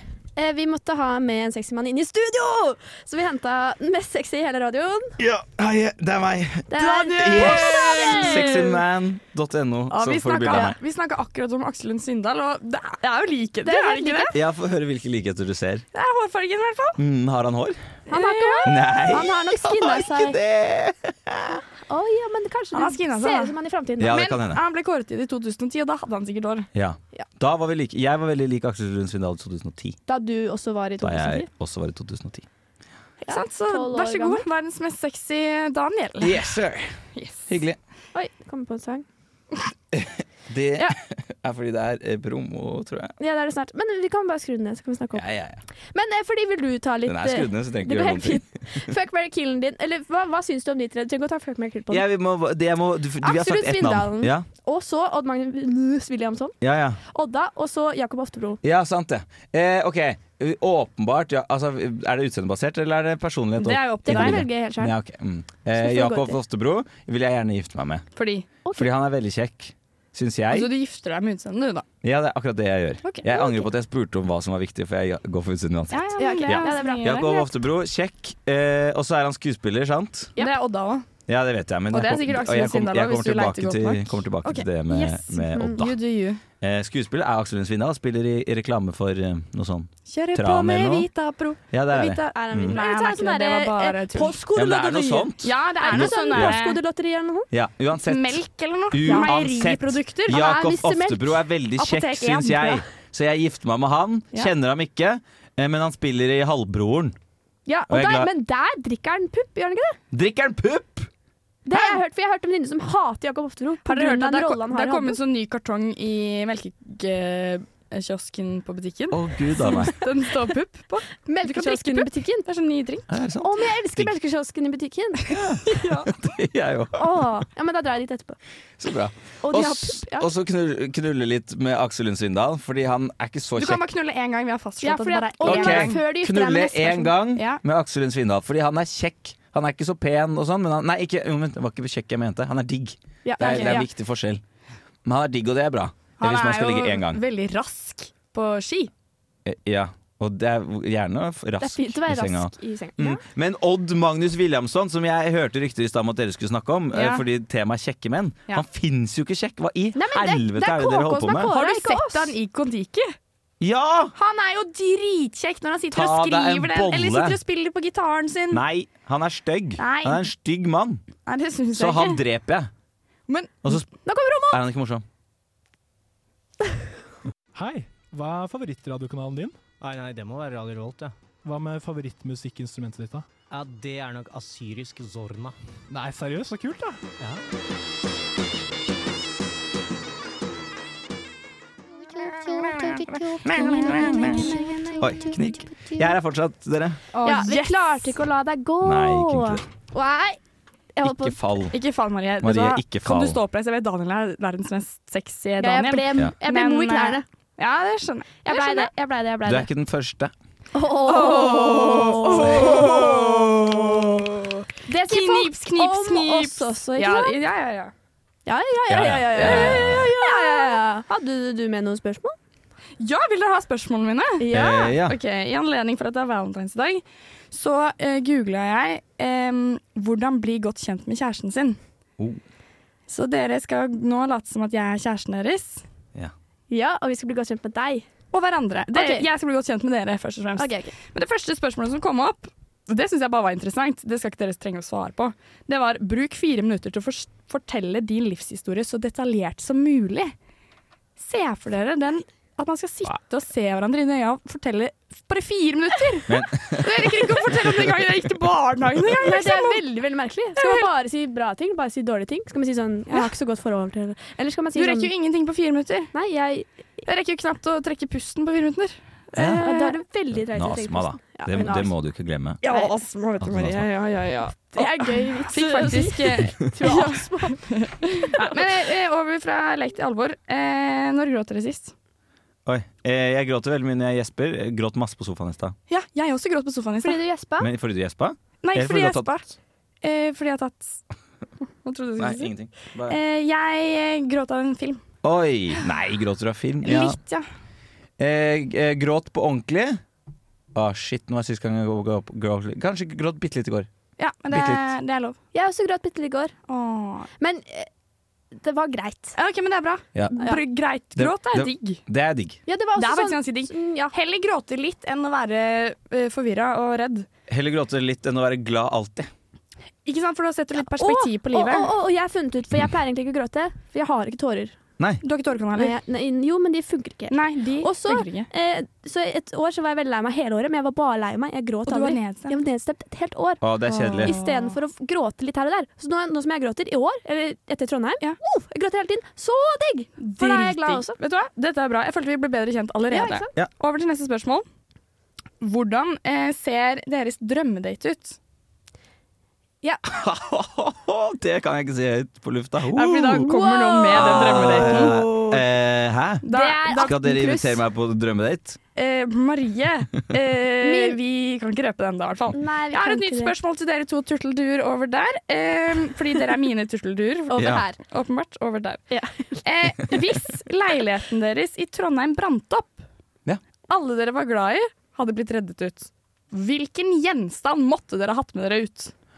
Eh, vi måtte ha med en sexy mann inn i studio! Så vi henta den mest sexy i hele radioen. Ja, hei, det er meg. Det er Yes! Daniel! Sexyman.no, Ja, så vi får du bilde snakka av meg. vi snakka akkurat om Aksel Lund Svindal, og det er- det er jo likheter, Det er er det ikke det? Ja, Få høre hvilke likheter du ser. Det er hårfargen, i hvert fall. Mm, har han hår? Han har ikke hår. Nei, Han har nok skinna ikke seg. det! Å ja, men kanskje Han har du skinnet seg, ser da. ut som han i framtiden. Ja, det Men kan hende. han ble kåret til det i 2010, og da hadde han sikkert hår. Ja. Da var vi like. Jeg var veldig lik Aksel Lund Svindal i 2010, Da du også var i da 2010. jeg også var i 2010. Ikke sant? Så 12 år vær så god, verdens mest sexy Daniel. Yes, sir. Hyggelig. Oi, det kommer på en sang. Det Ja. er fordi det er eh, promo, tror jeg. Ja, det er det snart. Men vi kan bare skru den ned, så kan vi snakke om Ja, ja, ja. Men eh, fordi vil du ta litt Den er skrudd ned, så eh, trenger Det jeg går ikke helt gjøre noe. fint. Fuck Mary Killen din. Eller hva, hva syns du om de tre? Du trenger ikke å ta Fuck Mary Kill på den. Jeg må, det jeg må, du, vi har Aksel Lund sagt ett navn. Svindalen. Ja, Og så Odd Magnus Williamson. ja, ja. Odda. Og så Jakob Oftebro. Ja, sant det. Eh, ok, U- åpenbart. Ja, altså, er det utseendebasert, eller er det personlighet? Det er jo opp Det til kan Nei. du deg. velge helt sjøl. Ja, ok, mm. Så eh, får det gå Jakob til. Oftebro vil jeg gjerne gifte meg med. Fordi Fordi han er veldig kjekk, syns jeg. Altså, du gifter deg med utseendet, du, da. Ja, det er akkurat det jeg gjør. Ok. Jeg angrer på at jeg spurte om hva som var viktig, for jeg går for utseendet ja, uansett. Ja, ok. Ja, det er bra. Jakob Oftebro, kjekk. Eh, og så er han skuespiller, sant? Det er Odda òg. Ja, det vet jeg. Men Og det er jeg, sikkert kom, Aksel og jeg, Lund kom, Svindal jeg også, hvis kommer du leter tilbake, til, godt nok. kommer tilbake Ok, til det med, yes. Mm, med Odda. You do you. Eh, skuespiller er Aksel Lund Svindal. Spiller i, i reklame for eh, noe sånt. Kjører på Tran med eller noe? Vita Pro. Ja, det er det. Vita. Er han Mm. Nei, Nei, han er ikke det. Det var bare tull. Ja, men det er noe sånt. Ja, det er noe sånn Ja. der- Postkodelotteri eller noe? Ja, uansett. melk eller noe. Uansett. Meieriprodukter. Han er Jakob Mr. Melk. Oftebro er veldig Apotek kjekk, igjen, syns tror jeg. jeg. Så jeg gifter meg med han. Ja. Kjenner ham ikke, eh, men han spiller i Halvbroren. Ja, og Og jeg er der, glad- men der drikker han pupp, gjør han ikke det? Drikker han pupp?! Det har jeg hørt, for jeg har hørt om venninner som hater Jakob Oftebro. på Har dere grunn av hørt at det den er, rollen han det har er i kommet Hamburg? sånn ny kartong i melkekiosken på butikken? Å, gud a meg. Den står pupp på. Melkekiosken i butikken. Det er sånn ny drink. Er det sant? Å, men jeg elsker melkekiosken i butikken! Jeg òg. Å, ja, men da drar jeg dit etterpå. Så bra. Og Og de har s- pupp, ja. og så knull- knulle litt med Aksel Lund Svindal, fordi han er ikke så Du kan kjekk. bare knulle én gang. Vi har fastslått Ja, at fordi det bare at er én Ok. Odda- gang. før de gifter deg med Knulle neste én person. gang Ja. med Aksel Lund Svindal, fordi han er kjekk. Han er ikke så pen og sånn, men han Nei, ikke, jo, men det var ikke kjekk jeg mente. Han er digg. Ja, Det er, ok, det er ja. en viktig forskjell. Men han er digg, og det er bra. Han hvis man er skal ligge én jo gang. veldig rask på ski. Eh, Ja. Og det er gjerne rask Det er fint å være i senga. rask i senga. Mm. Men Odd Magnus Williamson, som jeg hørte rykter i stad om at dere skulle snakke om, Ja. eh, fordi temaet er kjekke menn, Ja. han fins jo ikke kjekk! Hva i Nei, men det- det helvete er er det dere KK holder som på er med? KK. Har du Ikke oss. sett han i Kon-Tiki? Ja! Han er jo dritkjekk når han sitter Ta og deg en skriver det, eller bolle. sitter og spiller på gitaren sin. Nei, Nei, han er stygg. Nei. Han er en stygg mann. det syns jeg Så han ikke. dreper jeg. Men Og så Da kommer Roman! er han ikke morsom. Hei, hva er favorittradiokanalen din? Nei, nei, det må være Radio Revolt, ja. Hva med favorittmusikkinstrumentet ditt, da? Ja, Det er nok asyrisk zorna. Nei, seriøst, så kult, da! Ja. Oi, knikk. Jeg er her fortsatt, dere. Ja, vi klarte ikke å la deg gå. Nei, ikke egentlig. Nei, jeg holdt på Ikke fall. Ikke fall, Marie. Vet du Marie, hva? ikke Kan du fall. stå oppreist? Jeg vet Daniel er verdens mest sexy ja, jeg Daniel. ble, Ja. jeg ble mo i Men, knærne. Ja, det skjønner jeg. eh, Jeg blei skjønner. det. Jeg blei det, jeg blei Du er det. ikke den første. Det sier folk Knips, knips, om knips. oss også, ikke Ja, sant? ja, ja, ja. Ja, ja, ja. ja, ja, ja, ja, ja, ja, ja. Hadde du, du med noen spørsmål? ja, vil dere ha spørsmålene mine? Eh, ja. Ok, I anledning for at det er valentinsdag, så uh, googla jeg em, 'hvordan bli godt kjent med kjæresten sin'. Oh. Så dere skal nå late som at jeg er kjæresten deres. Ja, og vi skal bli godt kjent med deg. Og hverandre. Dere, Ok. Jeg skal bli godt kjent med dere, først og fremst. Ok, ok. Men det første spørsmålet som kom opp, det syns jeg bare var interessant. Det skal ikke dere trenge å svare på. Det var 'bruk fire minutter til å fors- fortelle din livshistorie så detaljert som mulig'. Se for dere den at man skal sitte og se hverandre inn i øya og fortelle bare fire minutter! Men- Dere rekker ikke å fortelle om den gangen jeg gikk til barnehagen Nei, engang! det Liksom. er veldig veldig merkelig. Skal man bare si bra ting? Bare si dårlige ting? Skal man si sånn 'Jeg har ikke så godt forhold til Eller skal man si Du rekker jo sånn ingenting på fire minutter. Nei, jeg Jeg rekker jo knapt å trekke pusten på fire minutter. Ja, Da er det veldig dreit å tenke Nasma, da. på. Ja, Det, men det astma. må du ikke glemme. Ja, altså, astma, vet du, Marie. Ja, ja, ja. Det er gøy vits. Fikk faktisk eh, Ja, astma. Ja, Men eh, over fra lek til alvor. Eh, når gråt dere sist? Oi. eh, Jeg gråter veldig mye når jeg gjesper. Jeg Gråt masse på sofaen i stad. Ja, jeg også gråt på sofaen i Fordi du gjespa? Men fordi du gjespa? Nei, Eller fordi jeg du gjespa. har tatt- Eh, fordi jeg har tatt Hva trodde du Nei, skulle si? ingenting. Bare- Eh, jeg eh, gråt av en film. Oi! Nei, gråter du av film? Ja. Litt, ja. Jeg, eh, gråt på ordentlig. Å, shit, nå var sist gang jeg gråt- gråt gråt- Kanskje gråt bitte litt i går. ja men det Bitte er, det er lov. Jeg også gråt bitte litt i går. Åh. Men eh, det var greit. Ja, OK, men det er bra. Ja. Br greit Det- gråt er det- digg. Det er digg. Ja, det var Det også er faktisk sånn ganske digg. Mm, Ja. Heller gråte litt enn å være uh, forvirra og redd. Heller gråte litt enn å være glad alltid. Ikke sant, For da setter du litt Å, perspektiv på livet. Og, og, og, og jeg har funnet ut, for jeg pleier egentlig ikke å gråte, for jeg har ikke tårer. Nei. Du har ikke tårekanaler? Nei, jeg- nei, jo, men de funker ikke. Nei, de Og så- funker ikke. Eh, så et år så var jeg veldig lei meg hele året, men jeg var bare lei meg. Jeg gråt Og du var aldri. nedstemt. Jeg var nedstemt et helt år. Å, det er kjedelig. Istedenfor å f- gråte litt her og der. Så nå, nå som jeg gråter i år, eller etter Trondheim, Ja. oh, jeg gråter hele tiden. Så digg! For da er jeg glad også. Vet du hva? Dette er bra. Jeg følte vi ble bedre kjent Ja, allerede. ikke sant? Over til neste spørsmål. Hvordan eh, ser deres drømmedate ut? det kan jeg ikke si høyt på lufta. Ja, for da Oh. kommer noen med den drømmedaten. Eh, hæ? Da, Det er- da, Skal dere invitere meg på drømmedate? eh, Marie, eh, Min- vi kan ikke røpe den da, i hvert fall. Nei, vi Jeg har kan et nytt ikke det. spørsmål til dere to turtelduer over der. Eh, fordi dere er mine turtelduer. Over Ja. her. Åpenbart over der. Ja. eh, hvis leiligheten deres i Trondheim brant opp, Ja. alle dere var glad i, hadde blitt reddet ut. Hvilken gjenstand måtte dere ha hatt med dere ut?